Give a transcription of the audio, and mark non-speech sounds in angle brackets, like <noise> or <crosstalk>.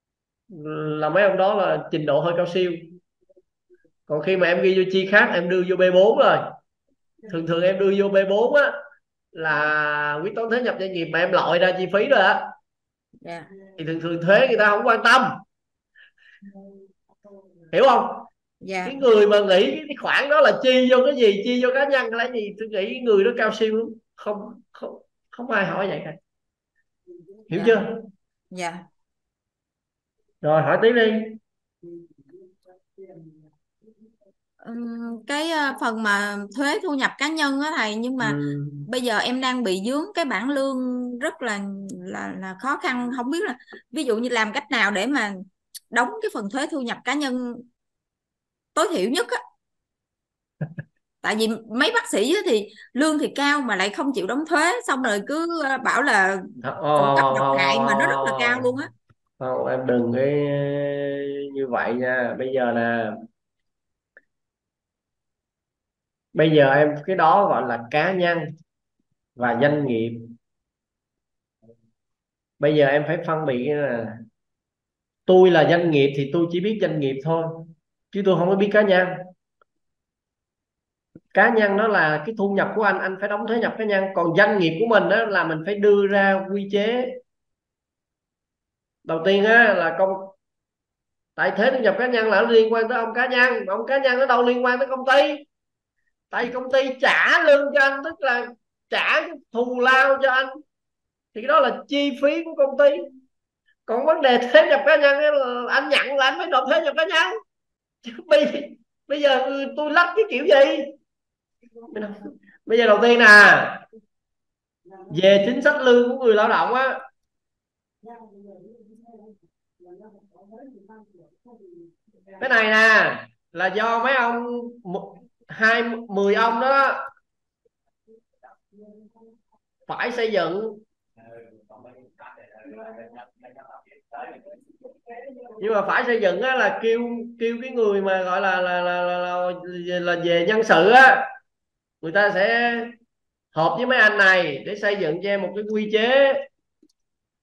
là mấy ông đó là trình độ hơi cao siêu. Còn khi mà em ghi vô chi khác em đưa vô B4 rồi. Thường thường em đưa vô B4 á là quyết toán thuế nhập doanh nghiệp mà em loại ra chi phí rồi á. Dạ. Thì thường thường thuế người ta không quan tâm hiểu không? Dạ. Cái người mà nghĩ cái khoản đó là chi vô cái gì chi vô cá nhân là cái gì? Tôi nghĩ người đó cao siêu lắm. Không không không ai hỏi vậy cả. Hiểu Dạ. chưa? Dạ. Rồi hỏi tiếp đi. Cái ờ, phần mà thuế thu nhập cá nhân á thầy nhưng mà ừ. bây giờ em đang bị dướng cái bảng lương rất là là là khó khăn. Không biết là ví dụ như làm cách nào để mà đóng cái phần thuế thu nhập cá nhân tối thiểu nhất á. <laughs> Tại vì mấy bác sĩ thì lương thì cao mà lại không chịu đóng thuế xong rồi cứ ờ, bảo là phụ cấp độc hại mà nó rất là cao luôn á. không em đừng cái như vậy nha. Bây giờ nè bây giờ em cái đó gọi là cá nhân và doanh nghiệp. Bây giờ em phải phân biệt là tôi là doanh nghiệp thì tôi chỉ biết doanh nghiệp thôi, chứ tôi không có biết cá nhân. Cá nhân đó là cái thu nhập của anh anh phải đóng thuế nhập cá nhân. Còn doanh nghiệp của mình đó là mình phải đưa ra quy chế. Đầu tiên á là công, tại thuế thu nhập cá nhân là nó liên quan tới ông cá nhân, mà ông cá nhân nó đâu liên quan tới công ty. Tại vì công ty trả lương cho anh, tức là trả thù lao cho anh. Thì đó là chi phí của công ty còn vấn đề thuế nhập cá nhân anh nhận là anh phải nộp thuế nhập cá nhân. Chứ bây bây giờ tôi lắc cái kiểu gì? Bây giờ đầu tiên nè, về chính sách lương của người lao động á. Cái này nè, là do mấy ông hai, mười ông đó phải xây dựng nhưng mà phải xây dựng á, là kêu kêu cái người mà gọi là là là là, là, là về nhân sự á người ta sẽ họp với mấy anh này để xây dựng cho em một cái quy chế.